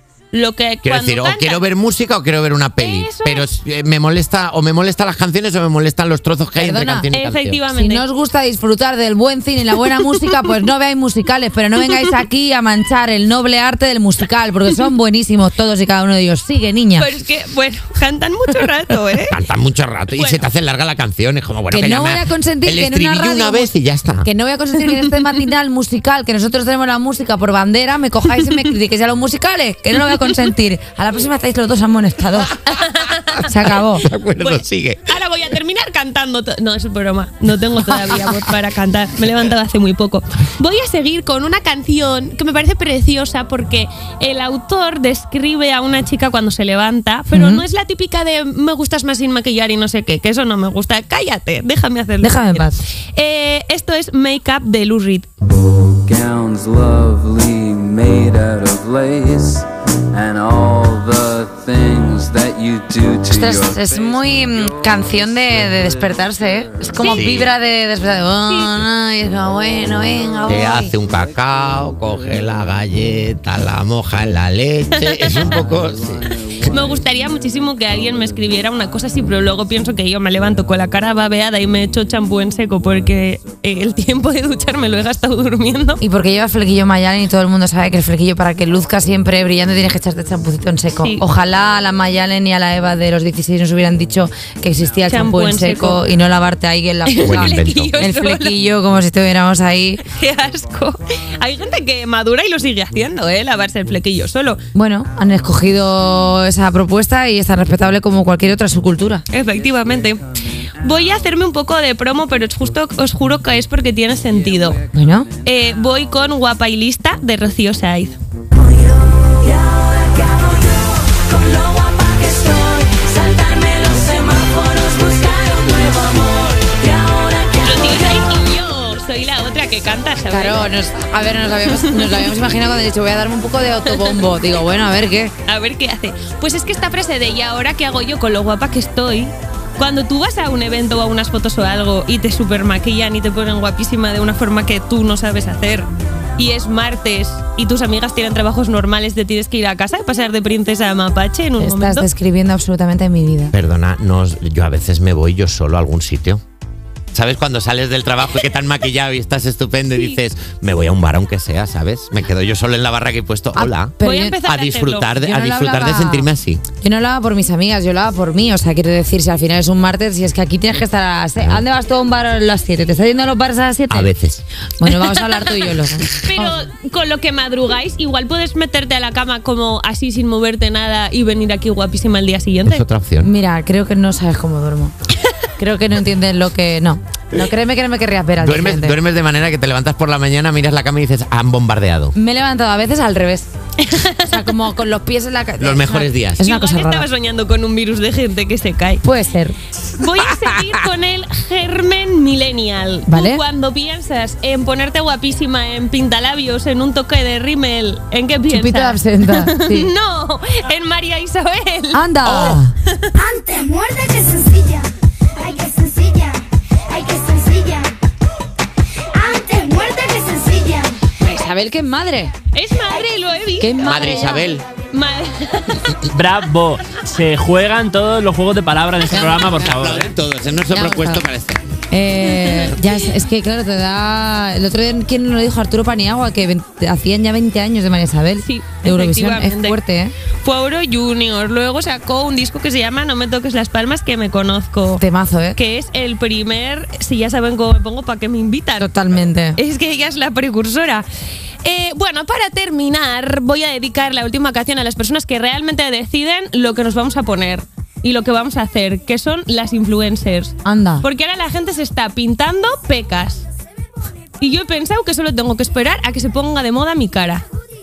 Lo que Quiero cuando decir, o cantan- quiero ver música o quiero ver una peli. Eso Pero eh, me molesta, o me molestan las canciones o me molestan los trozos que hay entre Perdona. canción y canción. Si Efectivamente. no os gusta disfrutar del buen cine y la buena música, pues no veáis musicales, pero no vengáis aquí a manchar el noble arte del musical, porque son buenísimos todos y cada uno de ellos. Sigue, niña. Pero es que, bueno, cantan mucho rato, ¿eh? Cantan mucho rato y Bueno. se te hace larga la canción. Es como, bueno, que ya no voy me- a consentir el que en una estribillo radio una vez y ya está. que no voy a consentir que en este matinal musical que nosotros tenemos la música por bandera me cojáis y me critiquéis a los musicales que no lo voy a consentir a la próxima estáis los dos amonestados se acabó De acuerdo, Bueno, pues sigue. Ahora voy a terminar cantando. to- No, es broma. No tengo todavía voz para cantar. Me he levantado hace muy poco. Voy a seguir con una canción que me parece preciosa porque el autor describe a una chica cuando se levanta, pero no es la típica de me gustas más sin maquillar y no sé qué, que eso no me gusta. Cállate, déjame hacerlo. Déjame en paz. Eh, esto es Make Up de Lou Reed. Gowns lovely, made out of lace, and all the things that you do to Ostras, your es face. muy mm, canción de, de despertarse, ¿eh? Es como Sí. vibra de despertar. Oh, no, y es como, bueno, venga, voy. Te hace un cacao, coge la galleta, la moja en la leche. Es un poco. sí. Me gustaría muchísimo que alguien me escribiera una cosa así, pero luego pienso que yo me levanto con la cara babeada y me echo champú en seco porque eh, el tiempo de ducharme lo he gastado durmiendo. Y porque llevas flequillo Mayalen y todo el mundo sabe que el flequillo para que luzca siempre brillante tienes que echarte champucito en seco. Sí. Ojalá a la Mayalen y a la Eva de los 16 nos hubieran dicho que existía el champú en seco y no lavarte ahí en la Buen puta. invento. flequillo El solo. flequillo como si estuviéramos ahí. Qué asco. Hay gente que madura y lo sigue haciendo, ¿eh? Lavarse el flequillo solo. Bueno, han escogido esa propuesta y es tan respetable como cualquier otra subcultura. Efectivamente. Voy a hacerme un poco de promo, pero es justo os juro que es porque tiene sentido. Bueno, Eh, voy con Guapa y Lista de Rocío Saiz. Rocío Saiz y yo soy la otra que canta, ¿sabes? Claro, nos- a ver, nos lo habíamos, nos lo habíamos imaginado cuando he dicho voy a darme un poco de autobombo. Digo, bueno, a ver qué. A ver qué hace. Pues es que esta frase de ¿y ahora qué hago yo con lo guapa que estoy? Cuando tú vas a un evento o a unas fotos o algo y te super maquillan y te ponen guapísima de una forma que tú no sabes hacer y es martes y tus amigas tienen trabajos normales, te tienes que ir a casa y pasar de princesa a mapache en un Estás momento. describiendo absolutamente mi vida. Perdona, no, os- yo a veces me voy yo solo a algún sitio. ¿Sabes cuando sales del trabajo y que tan maquillado y estás estupendo y dices, me voy a un bar aunque sea, ¿sabes? Me quedo yo solo en la barra que he puesto, Ah, hola. pero Voy yo- a empezar A hacerlo. disfrutar, de, Yo a no lo disfrutar de hablaba- sentirme así. Yo no hablaba por mis amigas, yo hablaba por mí. O sea, quiero decir, si al final es un martes, si es que aquí tienes que estar a las seis. ¿A dónde vas tú a un bar a las 7? ¿Te estás yendo a los bares a las 7? A veces. Bueno, vamos a hablar tú y yo, Lola. Pero Vamos. con lo que madrugáis, igual puedes meterte a la cama como así sin moverte nada y venir aquí guapísima el día siguiente. Es otra opción. Mira, creo que no sabes cómo duermo. Creo que no entiendes lo que. No. No, créeme que no me querrías ver al día Duermes, siguiente. duermes de manera que te levantas por la mañana, miras la cama y dices, han bombardeado. Me he levantado a veces al revés. O sea, como con los pies en la ca- Los es mejores una- días. Es una Igual cosa estaba rara. soñando con un virus de gente que se cae. Puede ser. Voy a seguir con el germen millennial. Vale. Tú cuando piensas en ponerte guapísima, en pintalabios, en un toque de rímel, ¿en qué piensas? Chupito de absenta. sí. No, en María Isabel. Oh, ¡Anda! Antes muerde que sencilla. Ay, que sencilla. Ay, que sencilla. Antes muerde que sencilla. Isabel, que es madre. Es madre, lo he visto. Que es madre. Madre Isabel. Ma- Bravo. Se juegan todos los juegos de palabras de este programa, por favor. ¿eh? Aplauden todos, es nuestro Ya, por propuesto favor. para este. Eh, ya es, es que, claro, te da. El otro día, ¿quién nos lo dijo? Arturo Paniagua, que 20 hacían ya 20 años de María Isabel. Sí, de Eurovisión. Es efectivamente. fuerte, ¿eh? Fue Oro Junior. Luego sacó un disco que se llama No me toques las palmas que me conozco. Temazo, ¿eh? Que es el primer, si ya saben cómo me pongo, ¿para qué me invitan? Totalmente. Es que ella es la precursora. Eh, bueno, para terminar, voy a dedicar la última canción a las personas que realmente deciden lo que nos vamos a poner y lo que vamos a hacer, que son las influencers. Anda. Porque ahora la gente se está pintando pecas. Y yo he pensado que solo tengo que esperar a que se ponga de moda mi cara.